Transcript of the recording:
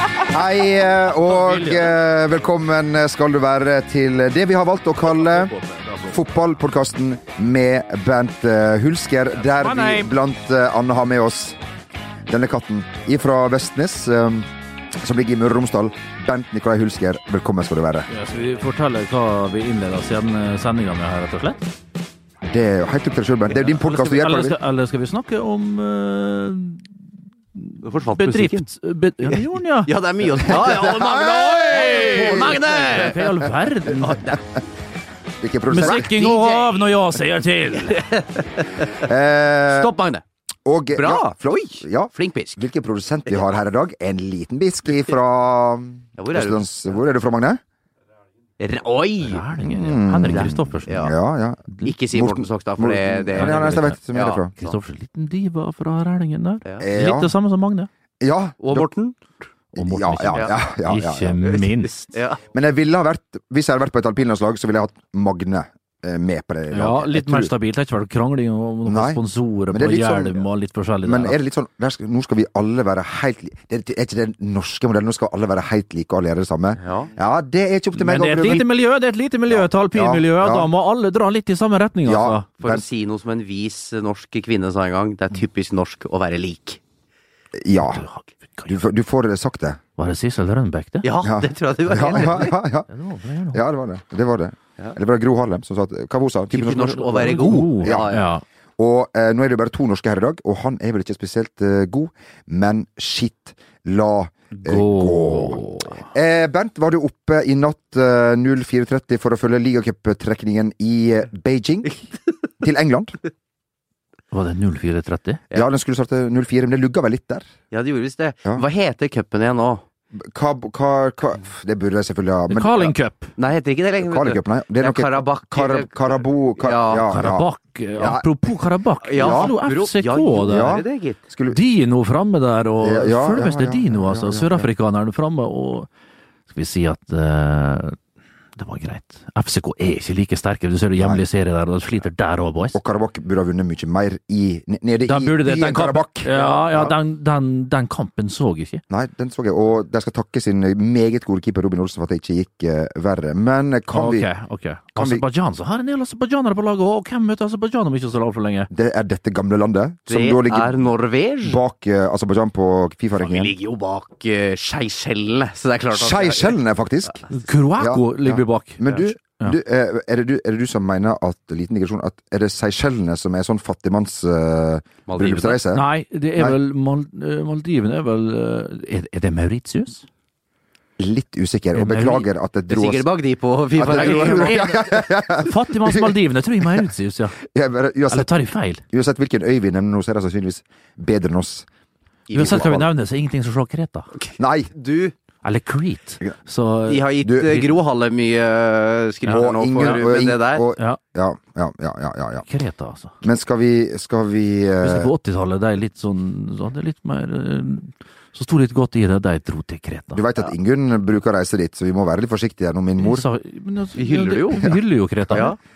Hei, eh, og eh, velkommen skal du være til det vi har valgt å kalle Fotballpodkasten med Bent eh, Hulsker, der My vi name. blant eh, annet har med oss denne katten ifra Vestnes, eh, som ligger i Møre og Romsdal. Bent Nikolai Hulsker, velkommen skal du være. Ja, skal vi fortelle hva vi innleder sendinga eh, med her, rett og slett? Det er jo helt opp til deg sjøl, Bent. Det er jo din podkast du gjør eller, hva du vil. skal, eller skal vi snakke om eh, Da forsvant musikken. bedrift be, Ja, det gjorde den, ja. Ja, det er mye å ta. Ja, det mangler Oi! Eh, Magne! Hva i all verden? Ikke produsent. Musikken går av når jeg sier til! Eh, Stopp, Magne. og, eh, Bra! ja, Oi! Ja, Flink pisk. Hvilken produsent vi har her i dag? En liten bisk fra Ja, hvor er du? Østlands- Hvor er du fra, Magne? R- Oi! Erlingen, ja. Henrik Kristoffersen. Ja. Mm, Ja, ja. Ikke si Morten Sokstad, for det, det Ja, det er nesten jeg vet som er Ja. derfra. Kristoffersen, liten diva fra Rælingen der. Ja. Eh, Litt det samme som Magne. Ja. Og Morten? Og Morten, ja, ikke ja, ja, minst. ja, ja, ja. Ikke minst. Ja. Men jeg ville ha vært, hvis jeg hadde vært på et alpinlandslag, så ville jeg hatt Magne eh, med på det. Ja, laget. litt Jeg tror- mer stabilt. Det er ikke vært krangling om noen Nei. sponsorer Men det på er litt sånn- hjelm og litt forskjellig. Men der, er det litt sånn der skal, Nå skal vi alle være helt li- det Er er ikke den norske modellen? Nå skal alle være helt like og alle gjøre det samme? Ja. Ja, det er ikke opp til meg. Men det er et Gabriel. lite miljø, det er et lite miljø, et alpinmiljø. Ja, ja. Da må alle dra litt i samme retning, ja, altså. For men, å si noe som en vis norsk kvinne sa en gang, det er typisk norsk å være lik. ja. Du, får- du får sagt det. Var det Sissel Rønbeck, det? Ja, Ja. det tror jeg du er Ja, helt ja, ja, ja. det var det, ja. Ja, det var det. Det var det. Ja. Eller var det Gro Harlem som sa at Hva var det hun sa? Typisk norsk å være God. god. Ja, Ja. ja. Og eh, nå er det jo bare to norske her i dag, og han er vel ikke spesielt eh, god, men shit, la eh, gå. Gå. Eh, Bernt, var du oppe i natt eh, 04.30 for å følge ligacuptrekningen i eh, Beijing? Til England? Var det 0430? Ja. Ja, den skulle starte 04, men det lugga vel litt der? Ja, det gjorde visst det. Ja. Hva heter cupen igjen nå? Hva, hva, hva pff, Det burde jeg selvfølgelig ha. men- Carling Cup. Nei, heter ikke det lenger. vet du. Carling-cupen, nei. Det er Ja, noe Karabakh. Kara- Karabo... Kar, Ja, ja, ja. Karabakh. eh, Apropos Karabakh. Ja, Oslo bro- FCK, ja, jo, det. Ja. er det, gitt. Skulle, Dino framme der, og Ja, ja, selveste ja, ja, Dino, ja, altså. ja, ja. Sørafrikaneren framme, og Skal vi si at eh, det var greit. FCK er ikke like sterke. Du ser jo hjemlige serier der, og de sliter der òg, boys. og Karabakh burde ha vunnet mye mer i, nede Den burde det, i, i den kampen, Karabakh. ja, ja, den, den, den kampen så jeg ikke. Nei, den så jeg, og de skal takke sin meget gode keeper Robin Olsen for at det ikke gikk eh, verre. Men kan Ok, ok. Aserbajdsjan, så har en del aserbajdsjanere på laget, og hvem møter Aserbajdsjan om ikke så altfor lenge? vi Det er dette gamle landet, som Det da ligger er Norvege. bak eh, Aserbajdsjan på Vi Fifa-rankingen. ligger jo bak uh, Seychellene, så det er klart at Seychellene, faktisk! Kroako Ja, ligger bak. Men du, Ja. du, eh, er, det du, er det du som mener at liten digresjon, at er det Seychellene som er sånn fattigmanns eh, Maldivene. bryllupsreise? Nei, det er Nei. vel Mal eh, Maldivene er vel eh, Er, er det Mauritius? Litt usikker, og Men vi- beklager at det Det er dro sikkert oss bak de på at det dro- ja, Fifa. ja, ja, Fattigmanns-Maldivene, tror jeg Mauritius, ja. ja, bare Eller uansett, tar jeg feil? uansett hvilken øy vi nevner nå, så er det sannsynligvis bedre enn oss. Uansett hva vi nevner, så er ingenting som slår Kreta. Nei! Du, Eller Crete. Så de har gitt Du- eh, Gro Halle mye eh, skriver Og nå ingen for og men det ingen- der. og- Ja, Ja, ja, ja, ja, ja, ja. Kreta, altså. Men skal vi, skal vi eh, Hvis det på 80-tallet, de er litt sånn så hadde litt mer eh, Så sto litt godt i det, de dro til Kreta. Du veit at Ingunn bruker å reise dit, så vi må være litt forsiktige her nå, min mor. Sa- men altså, Vi hyller det jo. Vi hyller jo Kreta. Ja.